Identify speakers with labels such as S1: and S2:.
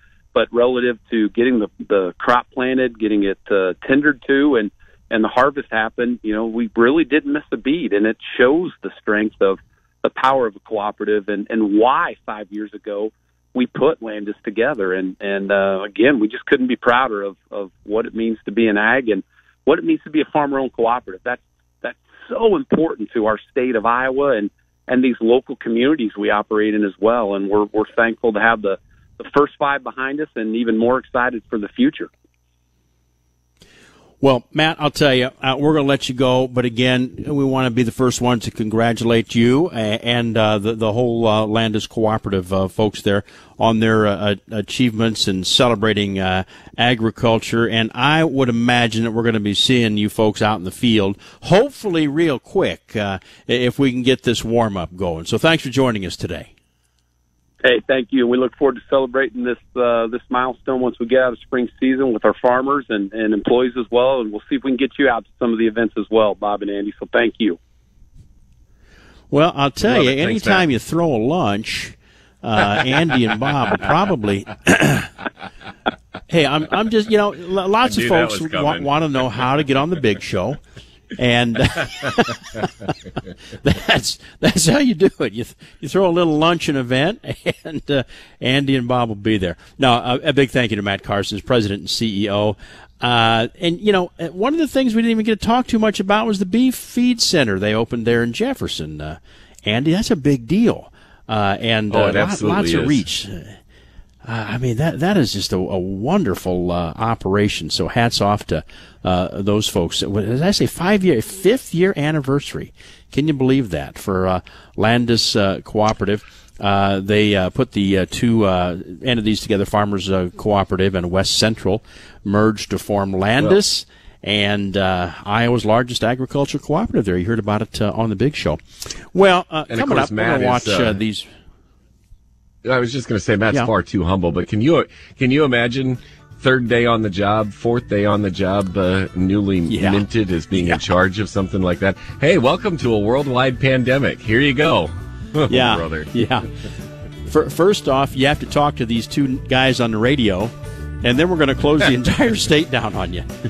S1: but relative to getting the the crop planted, getting it uh, tendered to, and and the harvest happened, you know, we really didn't miss a beat, and it shows the strength of the power of a cooperative and and why five years ago we put Landus together. And and uh, again, we just couldn't be prouder of of what it means to be an ag and what it means to be a farmer-owned cooperative. That's that's so important to our state of Iowa and and these local communities we operate in as well. And we're we're thankful to have the the first five behind us, and even more excited for the future.
S2: Well, Matt, I'll tell you, uh, we're going to let you go, but again, we want to be the first one to congratulate you and uh, the the whole uh, Landus Cooperative uh, folks there on their uh, achievements and celebrating uh, agriculture. And I would imagine that we're going to be seeing you folks out in the field, hopefully, real quick, if we can get this warm up going. So, thanks for joining us today.
S1: Hey, thank you. We look forward to celebrating this uh, this milestone once we get out of spring season with our farmers and, and employees as well, and we'll see if we can get you out to some of the events as well, Bob and Andy. So thank you.
S2: Well, I'll tell Love you, anytime you throw a lunch, uh, Andy and Bob will probably. hey, I'm I'm just you know lots of folks want, want to know how to get on the big show and that's that's how you do it. You you throw a little luncheon event, and uh, Andy and Bob will be there. Now, a, a big thank you to Matt Carstens, President and CEO. Uh, and you know, uh, one of the things we didn't even get to talk too much about was the beef feed center they opened there in Jefferson. Uh, Andy, that's a big deal, uh, and
S3: oh, lots,
S2: lots
S3: of
S2: reach. Uh, I mean that that is just a, a wonderful uh, operation. So hats off to uh, those folks. As I say, five year, fifth year anniversary. Can you believe that for uh, Landus uh, Cooperative? Uh, they put the two entities together, Farmers Cooperative and West Central, merged to form Landus. Well, and Iowa's largest agriculture cooperative. There, you heard about it on the Big Show. Well, coming up, we're going to watch these.
S3: I was just going to say Matt's yeah. far too humble, but can you can you imagine third day on the job, fourth day on the job, uh, newly yeah. minted as being yeah. in charge of something like that? Hey, welcome to a worldwide pandemic. Here you go.
S2: yeah,
S3: brother.
S2: Yeah. First off, you have to talk to these two guys on the radio, and then we're going to close the entire state down on you.